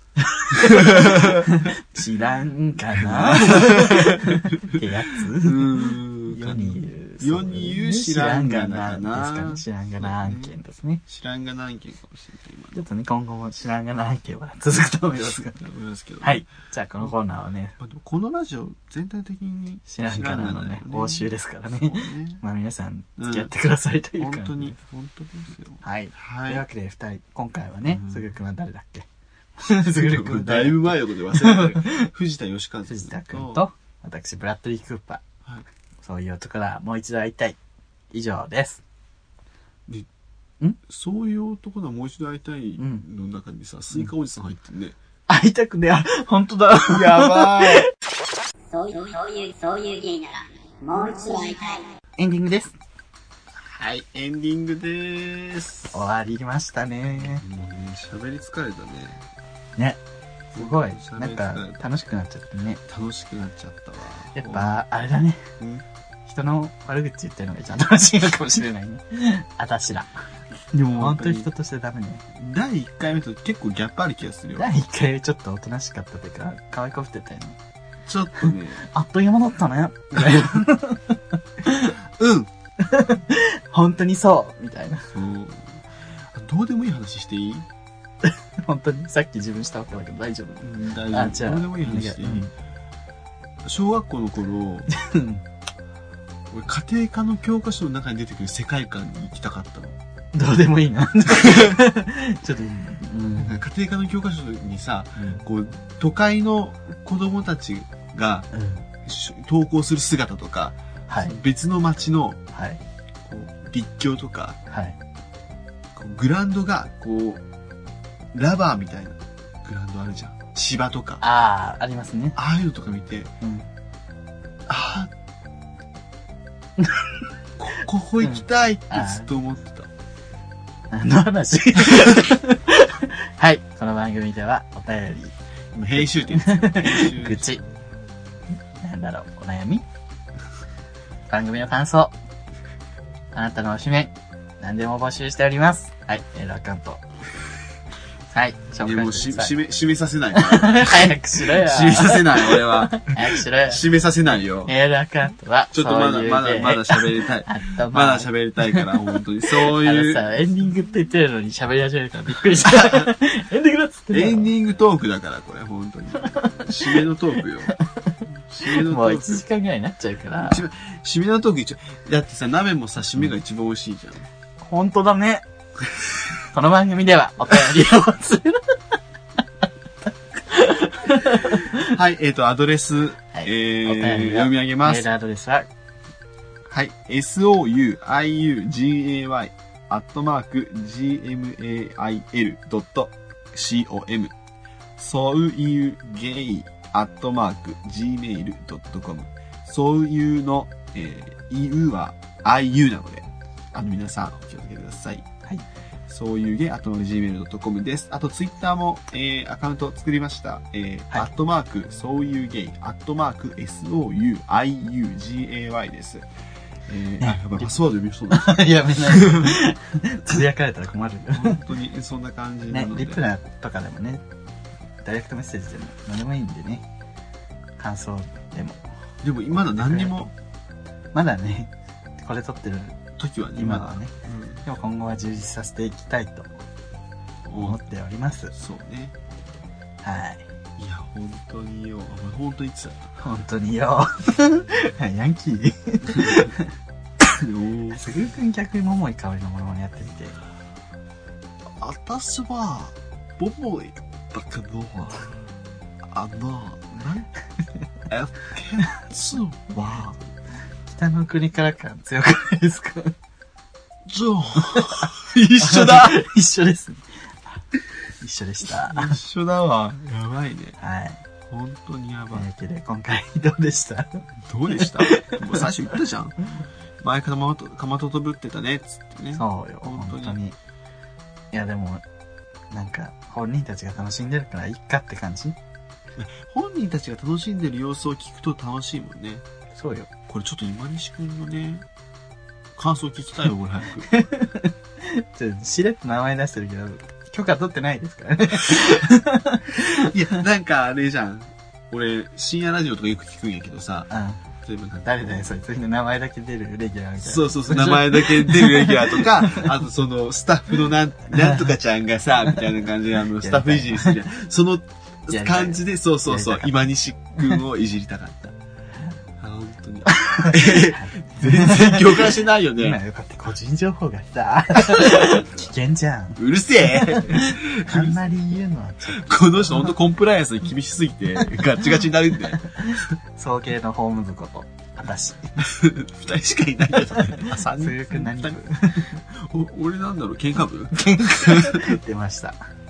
知らんかなってやつうん世に言う。世に言う知らんがなかですかね。な。知らんがな案件ですね。知らんがな案件かもしれない、ちょっとね、今後も知らんがな案件は続くと思いますが。今。思いますけど。はい。。じゃあ、このコーナーはね、まあ、でもこのラジオ全体的に知らんがなのね、報酬ですからね。まあ、皆さん、付き合ってくださいという感じ本で当に、本当ですよ。はい。はというわい。けで、二人、今回はねう、んすぐくんは誰だっけ すぐくんはだ誰いだっぶ前のことで忘れて る。藤田義和け藤田くんと、私、ブラッドリー・クーパー。はいそういう男ら、もう一度会いたい。以上です。そういう男がもう一度会いたいの中にさ、スイカおじさん入ってんね。会いたくねえ。あ本当だ。やばいそういう、そういう、そういう芸なら、もう一度会いたい。 エンディングです。はい、エンディングでーす。終わりましたね。もうね、喋り疲れたね。ね。すごい。喋なりん疲れたか、楽しくなっちゃってね。楽しくなっちゃったわ。やっぱ、あれだね。うん、人の悪口言ってるのが一番楽しいのかもしれ ないね。あたしら。でも本当に人としてダメね。第1回目と結構ギャップある気がするよ。第1回ちょっとおとなしかったというか、可愛こぶってたよね。ちょっと ね、あっという間だったね。みたいなうん本当にそう。みた いな。そうあどうでもいい話していい本当に。さっき自分したわけだけど大丈夫。うん大あ、じ丈ゃあ。夫。どうでもいい話していい、うん小学校の頃、うん俺家庭科の教科書の中に出てくる世界観に行きたかったの。どうでもいい な。ちょっと、うん。なんか家庭科の教科書にさ、こう、都会の子供たちがうん。し登校する姿とか、はい。別の町のはい。こう立教とか、はい。こうグラウンドが、こう、ラバーみたいなグラウンドあるじゃん。芝とか。ああ、ありますね。ああいうのとか見て、うん。ああ、こ、ここ行きたいってずっと思ってた。何の話 はい。この番組ではお便今編集点ですよ。編集り、愚痴、なんだろう、お悩み、番組の感想、あなたのおしめ、何でも募集しております。はい。メールアカウント。はい。紹いやもう介 し、してくださ締い。め、締めさせないから。早くしろよ。締めさせない、俺は。早くしろよ。締めさせないよ。メールアカウントは、ちょっとまそだ、ういうまだ、でまだ、喋り たい。あったまだ喋りたいから、本当に。そうあいのう、さ、エンディングって言ってるのに喋り始めるからびっくり した。エンディングだっつってんだろ エンディングトークだから、これ、本当に。締めのトークよ。締めのもうトー1ク時間ぐらいになっちゃうから。締め締めのトーク一応だってさ鍋もさ締めが一番美味しいじゃん本当だね。この番組ではお便りをする。はい、えっ、と、アドレス、はいえお便ー、りは読み上げま メーすル。アドレスは、はい、souiugay アットマーク gmail.com そういうゲイアットマーク gmail.com そういうの、えー、eu は iu なので、あの皆さんお気をつけください。はい。そういうゲイアットマーク gmail.com です。あとツイッターも、えー、アカウント作りました。えー、はいアットマークそういうゲイアットマーク souiugay です。えー、あやばいパスワード読みそうだ。やめない。つぶやかれたら困る。本当にそんな感じなねの、で。リプラとかでもね、ダイレクトメッセージでも何でもいいんでね。感想でも。でもまだ何にもまだね、これ撮ってる時はね、今まはだ。ね。うんでも今後は充実させていきたいと思おっております。そうね。はい。いや、本当によ。あ本当にいつだった本当によ。 ヤンキー。のすぐくん逆に桃井かおりのものまねやってみて。私は、ボボイだけど、あの、なんえ、実は、北の国から感強くないですかじゃあ、一緒だ 一緒ですね。一緒でした。一緒だわ。やばいね。はい。本当にやとばいいう。わけで、今回どうでしたどうでしたもう最初言ったじゃん。前からまと、かまととぶってたね、つってね。そうよ、本本当当にに。いや、でも、なんか、本人たちが楽しんでるから、いっかって感じ本人たちが楽しんでる様子を聞くと楽しいもんね。そうよ。これちょっと今西くんのね、感想聞きたいよ、これ早く。ちょしれっと名前出してるけど、許可取ってないですからね。 いや、なんかあれじゃん。俺、深夜ラジオとかよく聞くんやけどさ、う例えばなんん。か誰だよ、そいつ。みんな名前だけ出るレギュラーみたいな。そうそうそう、名前だけ出るレギュラーとか、あとその、スタッフのなん、なんとかちゃんがさ、みた いな感じで、あの、スタッフいじりするじゃん。そのやりたい感じで、そうそうそやうり、今西くんをいじりたか った。あ、本当に。全然共感しないよ今ね。よかって個人情報が さ、危険じゃん。うるせえあんまり言うのはちょっこの人本当コンプライアンスに厳しすぎて、ガッチガチになる んで。と、総計のホームズこと、私。二人しかいないけどね。あ、三そういうくん何部お俺なんだろう、喧嘩部出ました。